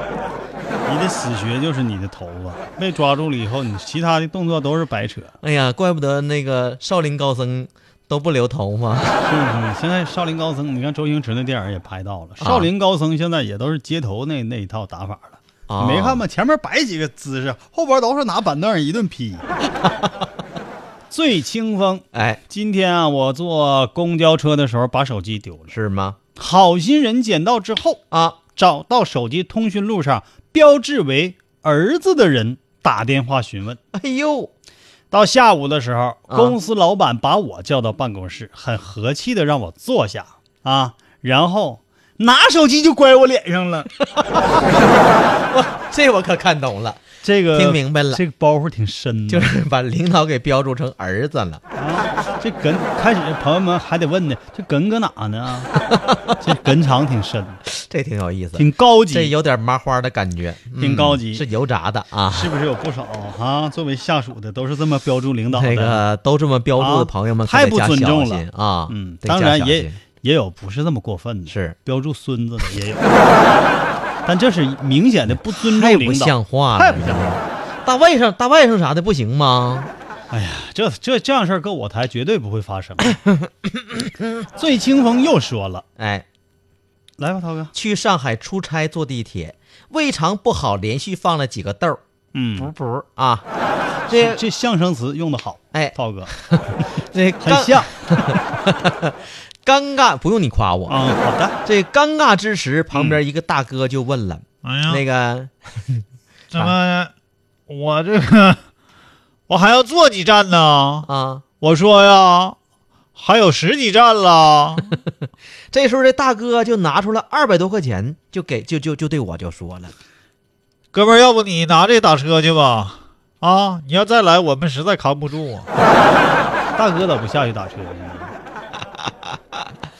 你的死穴就是你的头发，被抓住了以后，你其他的动作都是白扯。哎呀，怪不得那个少林高僧都不留头发。是不是？现在少林高僧，你看周星驰那电影也拍到了，少林高僧现在也都是街头那那一套打法了。啊你没看吗？前面摆几个姿势，后边都是拿板凳一顿劈。醉清风，哎，今天啊，我坐公交车的时候把手机丢了，是吗？好心人捡到之后，啊，找到手机通讯录上标志为儿子的人打电话询问。哎呦，到下午的时候，啊公司老板把我叫到办公室，很和气的让我坐下啊，然后拿手机就拐我脸上了。这我可看懂了，这个听明白了这个包袱挺深就的。是把领导给标注成儿子了。啊，这梗开始朋友们还得问呢，这梗搁哪呢？啊这梗场挺深，这挺有意思，挺高这级，有点麻花的感觉，嗯挺高级是油炸的啊。是不是有不少啊？作为下属的都是这么标注领导的。那个都这么标注的朋友们，啊太不尊重可得了加小心啊！嗯，得加当然小也心也有不是这么过分的，是标注孙子的也有， 但这是明显的不尊太重不领导，像话太不像了。话。大外甥、大外甥啥的不行吗？哎呀，这这这样事儿搁我台绝对不会发生。醉清风又说了，哎，来吧，涛哥，去上海出差坐地铁，胃肠不好，连续放了几个豆儿，噗嗯，噗啊！这这相声词用的好，哎，涛哥这 很尴像尴尬，不用你夸我。啊。好的，这尴尬之时，旁边一个大哥就问了：“哎啊呀，那个怎么我这个我还要坐几站呢？啊，我说呀，还有十几站了。这时候这大哥就拿出了二百多块钱，就给就就就对我就说了，哥们儿，要不你拿这打车去吧？啊，你要再来，我们实在扛不住啊！大哥咋不下去打车呢？